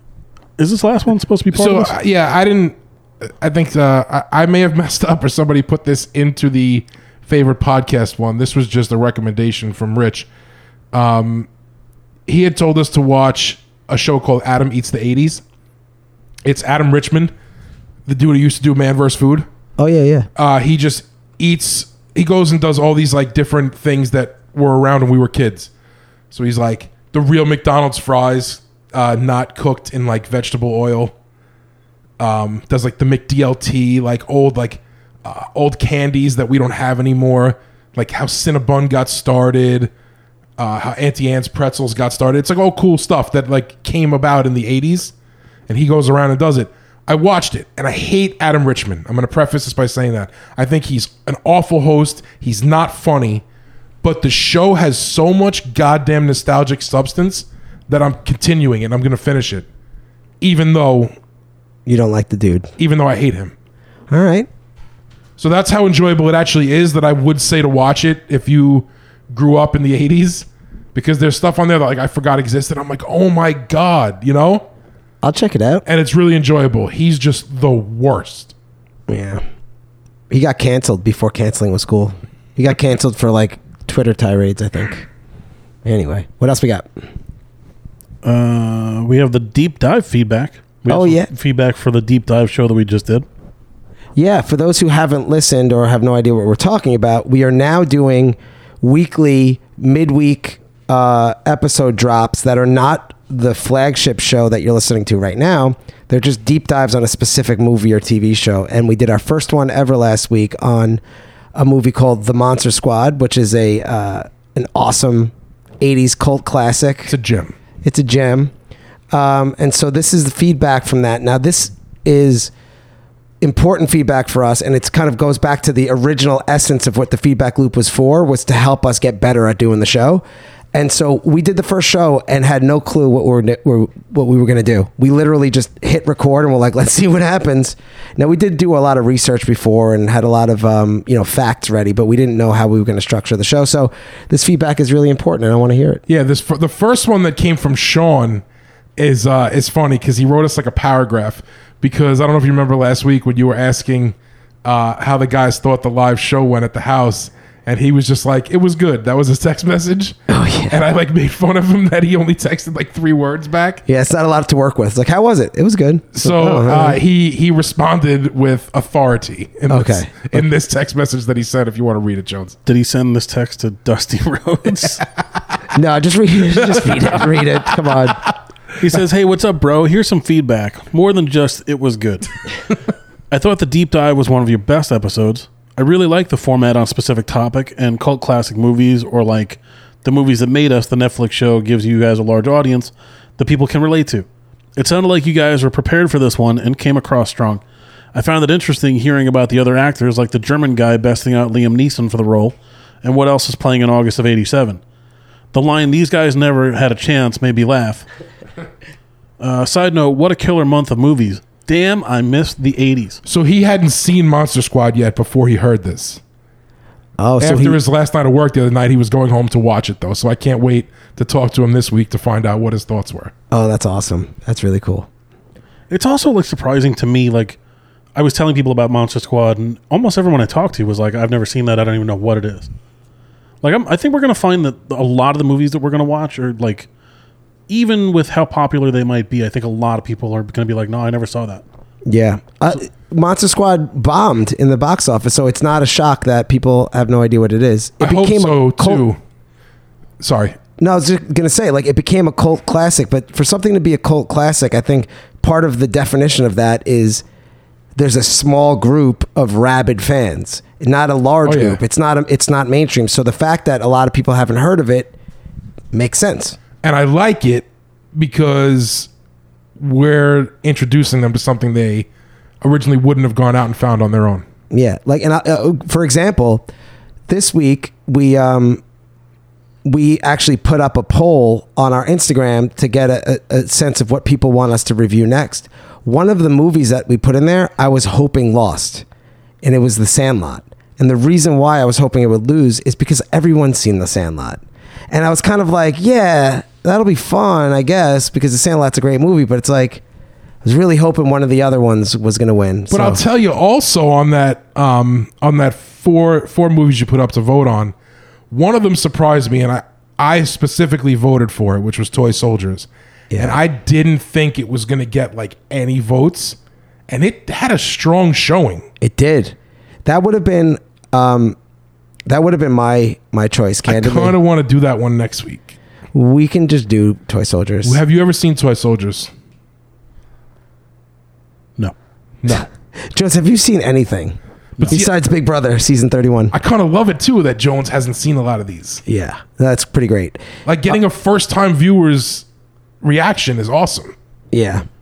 Is this last one supposed to be part so of this? uh, yeah, I didn't. I think uh, I, I may have messed up, or somebody put this into the favorite podcast one. This was just a recommendation from Rich. Um, he had told us to watch a show called Adam Eats the '80s. It's Adam Richmond, the dude who used to do Man vs. Food Oh yeah, yeah. uh, he just eats he goes and does all these like different things that were around when we were kids so he's like the real mcdonald's fries uh, not cooked in like vegetable oil um, does like the mcdlt like old like uh, old candies that we don't have anymore like how cinnabon got started uh, how auntie anne's pretzels got started it's like all cool stuff that like came about in the 80s and he goes around and does it. I watched it, and I hate Adam Richmond. I'm going to preface this by saying that I think he's an awful host. He's not funny, but the show has so much goddamn nostalgic substance that I'm continuing it. I'm going to finish it, even though You don't like the dude. even though I hate him. All right. So that's how enjoyable it actually is. That I would say to watch it if you grew up in the '80s, because there's stuff on there that like I forgot existed. I'm like, oh my god, you know, I'll check it out. and it's really enjoyable. He's just the worst. Yeah. He got canceled before canceling was cool. He got canceled for like Twitter tirades, I think. Anyway, what else we got? Uh, we have the deep dive feedback. We have Oh, some yeah. feedback for the deep dive show that we just did. Yeah, for those who haven't listened or have no idea what we're talking about, we are now doing weekly, midweek uh, episode drops that are not the flagship show that you're listening to right now. They're just deep dives on a specific movie or TV show. And we did our first one ever last week on a movie called The Monster Squad, which is a uh, an awesome 80s cult classic. It's a gym. It's a gem. Um, and so this is the feedback from that. Now this is important feedback for us and it's kind of goes back to the original essence of what the feedback loop was for was to help us get better at doing the show. And so we did the first show and had no clue what we were were- what we were going to do. We literally just hit record and we're like, let's see what happens. Now we did do a lot of research before and had a lot of um, you know facts ready, but we didn't know how we were going to structure the show. So this feedback is really important, and I want to hear it. Yeah, this the first one that came from Sean is uh, is funny because he wrote us like a paragraph because I don't know if you remember last week when you were asking uh, how the guys thought the live show went at the house. And he was just like, it was good. That was his text message. Oh, yeah. And I like made fun of him that he only texted like three words back. Yeah, it's not a lot to work with. It's like, how was it? It was good. So Oh, all uh, right. he he responded with authority in this, Okay. in this text message that he sent. If you want to read it, Jones. Did he send this text to Dusty Rhodes? uh, no, just read, just read it. Read it. Come on. He says, Hey, what's up, bro? Here's some feedback. More than just it was good. I thought the deep dive was one of your best episodes. I really like the format on specific topic and cult classic movies or like the movies that made us. The Netflix show gives you guys a large audience that people can relate to. It sounded like you guys were prepared for this one and came across strong. I found it interesting hearing about the other actors, like the German guy besting out Liam Neeson for the role, and what else is playing in August of 87. The line, these guys never had a chance, made me laugh. Uh, side note, what a killer month of movies. Damn, I missed the 80s. So he hadn't seen Monster Squad yet before he heard this. Oh, so After he, his last night of work the other night, he was going home to watch it though. So I can't wait to talk to him this week to find out what his thoughts were. oh, that's awesome. That's really cool. It's also like surprising to me. Like, I was telling people about Monster Squad, and almost everyone I talked to was like, I've never seen that. I don't even know what it is. Like, I'm, I think we're going to find that a lot of the movies that we're going to watch are like, even with how popular they might be, I think a lot of people are going to be like, no, I never saw that. Yeah. Uh, Monster Squad bombed in the box office, so it's not a shock that people have no idea what it is. It I hope so cult, too. Sorry, No, I was just gonna say, like, it became a cult classic. But for something to be a cult classic, I think part of the definition of that is there's a small group of rabid fans, not a large Oh, yeah. group. It's not a, it's not mainstream. So the fact that a lot of people haven't heard of it makes sense. and I like it because we're introducing them to something they originally wouldn't have gone out and found on their own. Yeah, like, and I, uh, for example, this week we um we actually put up a poll on our Instagram to get a, a, a sense of what people want us to review next. One of the movies that we put in there, I was hoping lost, and it was The Sandlot. And the reason why I was hoping it would lose is because everyone's seen The Sandlot, and I was kind of like, yeah, that'll be fun, I guess, because The Sandlot's a great movie, but it's like. I was really hoping one of the other ones was going to win. But I'll tell you also on that um, on that four four movies you put up to vote on, one of them surprised me, and I I specifically voted for it, which was Toy Soldiers, and I didn't think it was going to get like any votes, and it had a strong showing. It did. That would have been um that would have been my my choice, candidly. Kind of want to do that one next week. we can just do toy soldiers. Have you ever seen Toy Soldiers? No. No. Jones, have you seen anything? see- Besides Big Brother season 31. I kind of love it too that Jones hasn't seen a lot of these. yeah. That's pretty great. Like getting a first time viewer's reaction is awesome. Yeah.